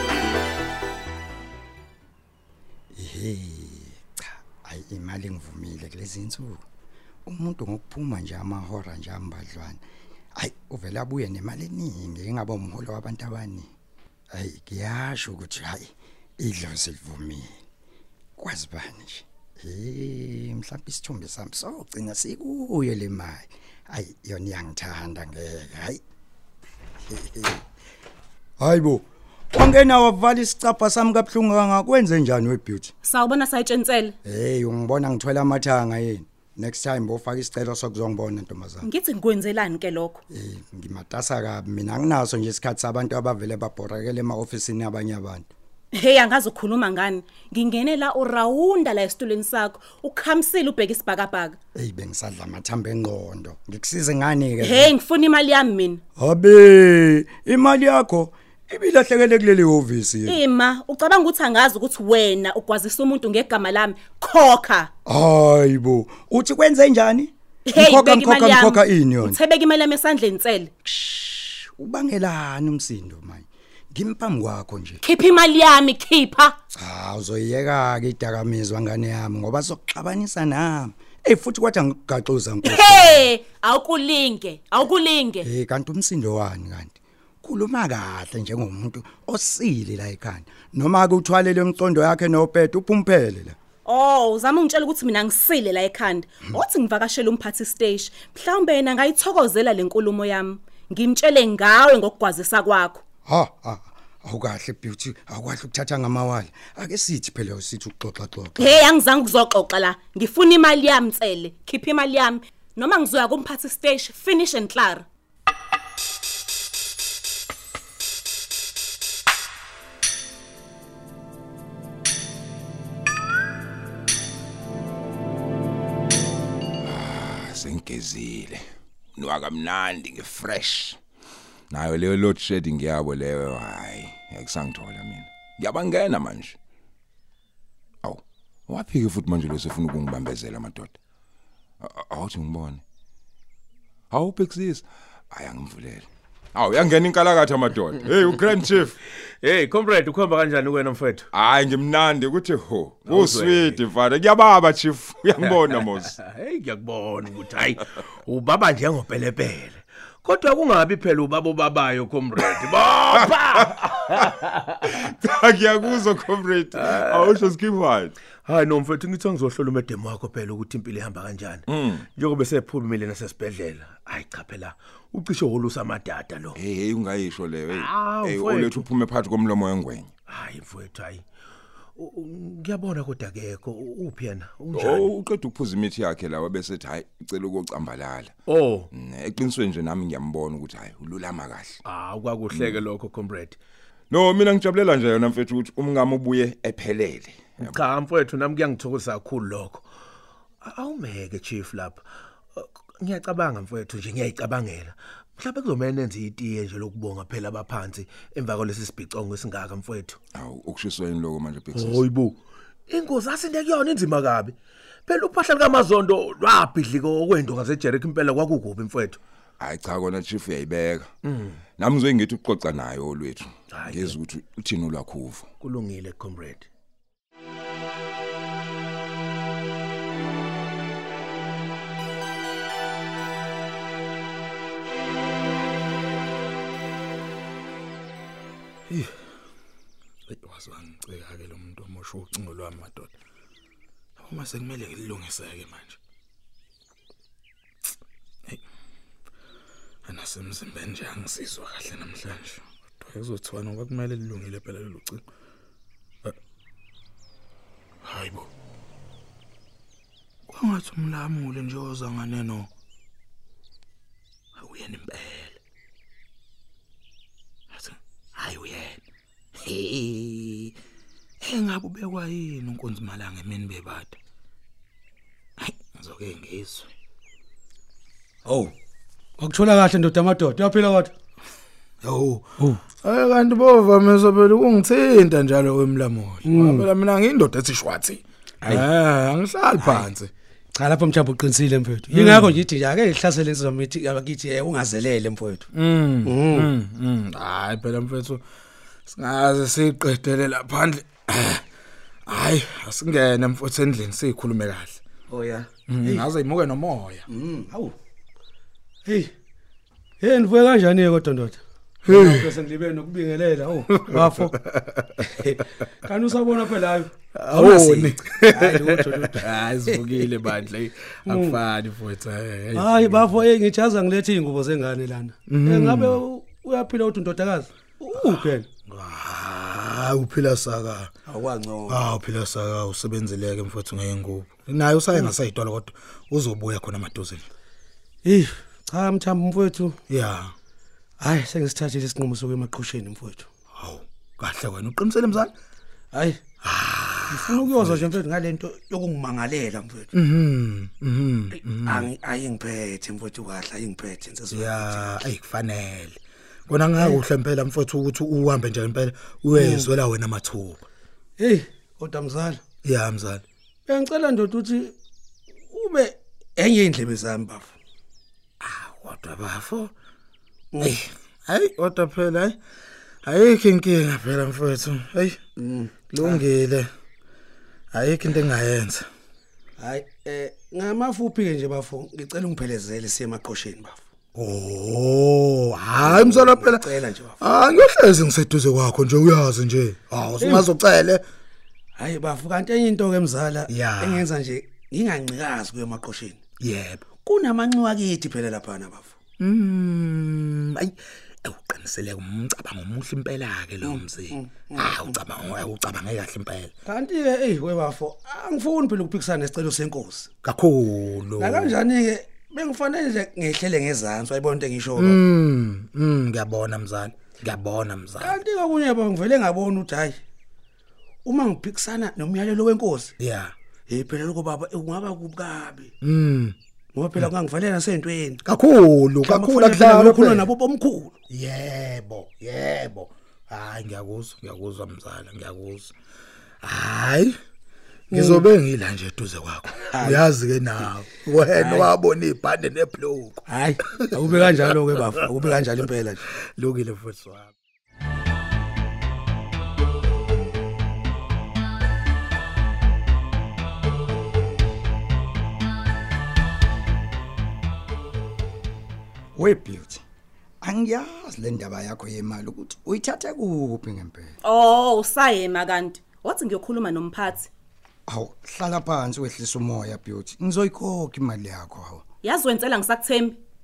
Cha ayi imali ngivumile kulezi insuku. Umuntu ngokuphuma nje amahora nje ambadlwana ayi uvela abuye nemali eningi engaba umholo wabantu abani? Ayi ngiyasho ukuthi hayi idlozi livumile kwazi bani nje? Eh mhlawumbe isithombe sami sogcina sikuyo le mali. Ayi yona iyangithanda ngeke hayi. Hayibo wangena wavala isicapha sami kaBhlungu ngakwenze njani webeauty? Sawubona sayitshentsele. Hey ungibona ngithwele amathanga yini? Next time bofaka isicelo sokuzongibona ntombazana Ngithi ngikwenzelani ke lokho? eh ngimatasa kabi mina anginaso nje isikhathi sabantu abavele babhorakele ema-ofisini abanye abantu. Hey angazi ukukhuluma ngani. Ngingene la urawunda la esitulweni sakho. Ukhamsile ubheka isibhakabhaka. eyi bengisadla amathambo engqondo ngikusize ngani ke Hey ngifuna imali yami mina. abe imali yakho ibilahlekele kuleli ofisi yini Ima ucabanga ukuthi angazi ukuthi wena ugwazisa umuntu ngegama lami. Khokha. hayibo uthi kwenze njani Hey Ngikhokha, beka ngikhokha, imali ngikhokha yami. ini yona Uthebeka imali yami esandleni tsele. ubangelani umsindo manje ngimphambi kwakho nje Khipha imali yami khipha. cha uzoyiyeka ke idakamizwa ngane yami ngoba sokuxabanisa nami hey futhi kwathi angigaxuza nkosi Hey awukulinge awukulinge. Eh kanti umsindo wani kanti? Khuluma kahle njengomuntu osile la ekhaya. Noma ke uthwalele umcondo yakhe nopete uphumphele la. Oh, uzama ungitshela ukuthi mina ngisile la ekhanda. Uthi ngivakashela umphathi stage. Mhlawumbe yena ngayithokozela lenkulumo yami. Ngimtshele ngawe ngokugwazisa kwakho. Ha ha. Awukahle beauty, awukwahle ukuthatha ngamawala. Ake sithi phela usithi ukuxoxa xoxa. Hey, angizange kuzoxoxa la. Ngifuna imali yami tsele. Khipha imali yami. Noma ngizoya kumphathi stage finish and clear. sengigezile nwaka mnandi ngefresh nayo leyo load shedding yabo leyo hayi akusangithola mina. Ngiyabangena manje. Aw waphike futhi manje lo sefuna ukungibambezela madoda? A- awuthi ngibone. Awubhekisisa ayangivulele aw yangena inkalakatha madoda. Hey u grand chief. Hey comrade ukhomba kanjani kuwena mfethu? hayi ngimnandi ukuthi ho usweet mfana. Kuyababa chief. Uyangibona mos Hey ngiyakubona ukuthi hayi ubaba njengopelepele. Kodwa kungabi phela ubaba obabayo comrade. Bopha! ngiyakuzwa comrade awusho skipward Hayi no mfethu ngithi ngizohlola umedemo wakho phela ukuthi impilo ihamba kanjani. Njengoba sephumile nasesibhedlela. Hayi cha phela ucishe holusa amadada lo. hey hey ungayisho leyo hey Awu, hey mfowethu. olethu uphume phakathi komlomo wengwenye Hayi mfethu hayi. U- u- Ngiyabona kodwa kekho uphi yena unjani? oh uqeda ukuphuza imithi yakhe lawa bese ethi hayi icela ukocambalala Oh, eqinisweni nje nami ngiyambona ukuthi hayi ululama kahle ah kwakuhleke lokho comrade. no mina ngijabulela nje yona mfethu ukuthi umngamo ubuye ephelele Cha mfowethu nami kuyangithokozisa kakhulu lokho. A- Awumeke chief lapha. Uh, Ngiyacabanga mfowethu nje ngiyayicabangela. Mhlawumbe kuzomela nenze itiye nje lokubonga phela abaphansi emva kwalesi sibhicongo esingaka mfowethu. awu ukushiswa yini lokho manje bhekisisa Hoyibo. Inkosi asinde kuyona inzima kabi. Phela uphahla likaMazondo lwabhidlika okwendo ngaseJericho impela kwakuguphi mfowethu. hayi cha kona chief uyayibeka nami ngizoyi ngithi uxoxa naye olwethu ngeza ukuthi uthini ulwakhuvo Kulungile comrade. Hey wazangiceka ke lo muntu omosha ucingo lwami madoda. Uma sekumele ngilungiseke manje. Hey. Anasemzimbeni nje angisizwa kahle namhlanje. Kodwa ezothiwa ngoba kumele lilungile phela lelo cingo. Eh. Hayibo. Kwangathi umlamuli nje ozangane no. Awuyena impela. Athi hayi uyena. Hey. Engabe ubekwa yini unkonzi malanga emini bebade? Hayi, ngizoke ngizwe. Oh. Wakuthola kahle ndoda amadoda. Uyaphila kodwa? Hawu. Eh kanti bovamisa phela ukungithinta njalo wemlamuli. Phela mina ngiyindoda ethi shwathi. Eh angihlali phansi. Cha lapho mjambo uqinisile mfowethu. Yingakho ngithi nje ake ihlasele insizwa mithi abakithi eh, ungazelele mfowethu. Mm. mm, mm. Hayi phela mfethu singaze siqedele laphandle. Hayi asingene mfuthu endlini sikhulume kahle. Oh ya. Mm, Ngaze imuke nomoya. Mm, awu. Hey. Hey nivuke kanjani ke kodwa ndoda? Hey. Bese ngilibe nokubingelela awu bafo. Kanti usabona phela hayi. Awuni. Hayi lutho lutho. Hayi sivukile bandle. Akufani mfuthu. hey, hey. Hayi bafo eh ngijaza ngilethe ingubo zengane lana. Eh, Ngabe u- uyaphila uthi ndodakazi? Uphela. Hayi uphila saka. Awangcono. Ah uphila saka usebenzeleke mfuthu ngeengubo. Naye usaye ngasayidwala kodwa uzobuya khona emadozeni. Hey, cha mthambo mfowethu. Yeah. Hayi sengisithathile isinqumo sokwemaqhusheni mfowethu. Hawu kahle wena uqinisele mzala? Hayi. Ngifuna ukuyozwa nje mfowethu ngalento yokungimangalela mfowethu. Mhm. Mhm. Angi ayingiphethe mfowethu kahle ayingiphethe insizwa. Ya ayikufanele. Kona ngakuhle impela mfowethu ukuthi uhambe nje impela uyezwela wena mathuba. Hey, kodwa mzala, Ya mzala. bengicela ndoda ukuthi ube enye indlebe zami bafo. Kodwa bafo. Hey, hayi kodwa phela hayi. Ayikho inkinga phela mfowethu. Hey. Lungile. Ayikho into engayenza. Hayi, eh ngamafuphi ke nje bafo, ngicela ungiphelezele siye emaqhosheni bafo. Oh, hayi mzala phela. Ngicela nje bafo. Ah ngiyohlezi ngiseduze kwakho nje uyazi nje. Hawu singazocele. Hayi bafo, kanti enye into ke mzala engenza nje ngingancikazi kuye emaqhosheni. Yebo. Kunamanxiwa kithi phela lapha na bafo. Mm, ayi awuqinisele umcabango omuhle impela ke lo mzi. Ah ucabanga ucabange kahle impela. Kanti ke hey webafo, angifuni phela ukuphikisana nesicelo senkosi. Kakhulu. La kanjani ke bengifanele nje ngehlele ngezantsi wayibona into engisho ba. Mm, mm ngiyabona mzali. Ngiyabona mzali. Kanti kokunye ba ngivele ngabona ukuthi hayi uma ngiphikisana nomyalelo wenkosi, Yeah. hey phela lokho baba ungaba kubukabi. Mm. Ngoba phela kungangivalela nasentweni. Kakhulu, kakhulu akudlala lokhulu nabo bomkhulu. Yebo, yebo. Hayi ngiyakuzwa, ngiyakuzwa mzala, ngiyakuzwa. Hayi. Ngizobe ngila nje eduze kwakho. Uyazi ke nawe. Wena wabona ibhande nebhloko. Hayi, akube kanjalo ke bafu, akube kanjalo impela nje. Lokile futhi wami. we beauty angiyazi le ndaba yakho yemali ukuthi uyithathe kuphi ngempela Oh, usayema kanti. Wathi ngiyokhuluma nomphathi. Awu hlala phansi wehlisa umoya beauty ngizoyikhokha imali yakho hawu Yazi wenzela ngisakuthembi.